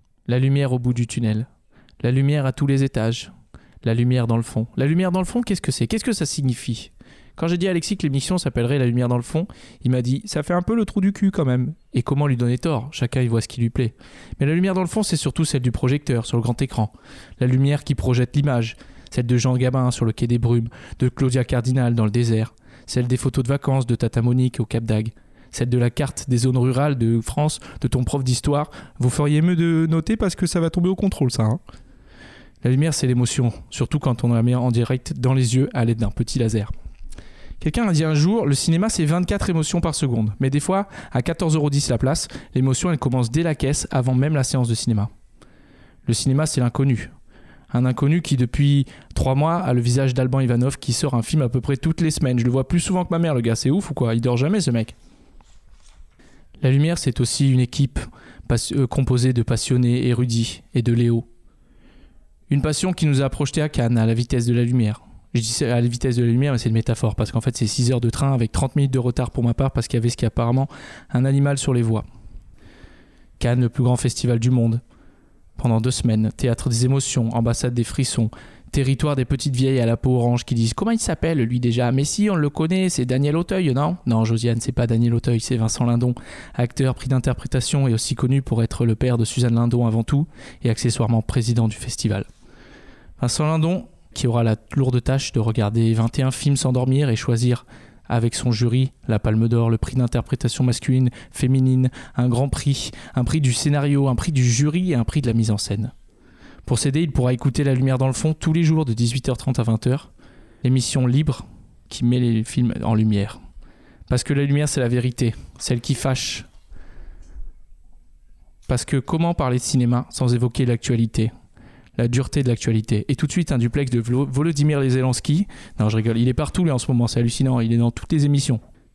La lumière au bout du tunnel. La lumière à tous les étages. La lumière dans le fond. La lumière dans le fond, qu'est-ce que c'est Qu'est-ce que ça signifie Quand j'ai dit à Alexis que l'émission s'appellerait La lumière dans le fond, il m'a dit Ça fait un peu le trou du cul quand même. Et comment lui donner tort Chacun y voit ce qui lui plaît. Mais la lumière dans le fond, c'est surtout celle du projecteur sur le grand écran. La lumière qui projette l'image. Celle de Jean Gabin sur le quai des brumes. De Claudia Cardinal dans le désert. Celle des photos de vacances de Tata Monique au Cap d'Agde celle de la carte des zones rurales de France, de ton prof d'histoire. Vous feriez mieux de noter parce que ça va tomber au contrôle, ça. hein. la lumière, c'est l'émotion, surtout quand on la met en direct dans les yeux à l'aide d'un petit laser. Quelqu'un a dit un jour, le cinéma c'est 24 émotions par seconde, mais des fois, à 14,10€ la place, l'émotion elle commence dès la caisse avant même la séance de cinéma. Le cinéma c'est l'inconnu. Un inconnu qui depuis 3 mois a le visage d'Alban Ivanov qui sort un film à peu près toutes les semaines. Je le vois plus souvent que ma mère, le gars, c'est ouf ou quoi Il dort jamais ce mec. La lumière, c'est aussi une équipe pas- euh, composée de passionnés, érudits et de Léo. Une passion qui nous a projetés à Cannes à la vitesse de la lumière. Je dis ça à la vitesse de la lumière, mais c'est une métaphore, parce qu'en fait, c'est 6 heures de train avec 30 minutes de retard pour ma part, parce qu'il y avait ce qui apparemment un animal sur les voies. Cannes, le plus grand festival du monde. Pendant deux semaines, théâtre des émotions, ambassade des frissons, territoire des petites vieilles à la peau orange qui disent Comment il s'appelle lui déjà Mais si, on le connaît, c'est Daniel Auteuil, non Non, Josiane, c'est pas Daniel Auteuil, c'est Vincent Lindon acteur prix d'interprétation et aussi connu pour être le père de Suzanne Lindon avant tout et accessoirement président du festival. Vincent Lindon, qui aura la lourde tâche de regarder 21 films sans dormir et choisir avec son jury la Palme d'Or, le prix d'interprétation masculine, féminine, un grand prix, un prix du scénario, un prix du jury et un prix de la mise en scène. Pour s'aider, il pourra écouter La Lumière dans le fond tous les jours de 18h30 à 20h, l'émission libre qui met les films en lumière. Parce que la lumière, c'est la vérité, celle qui fâche. Parce que comment parler de cinéma sans évoquer l'actualité La dureté de l'actualité. Et tout de suite, un duplex de Vlo- Volodymyr Zelensky. Non, je rigole, il est partout là en ce moment, c'est hallucinant, il est dans toutes les émissions.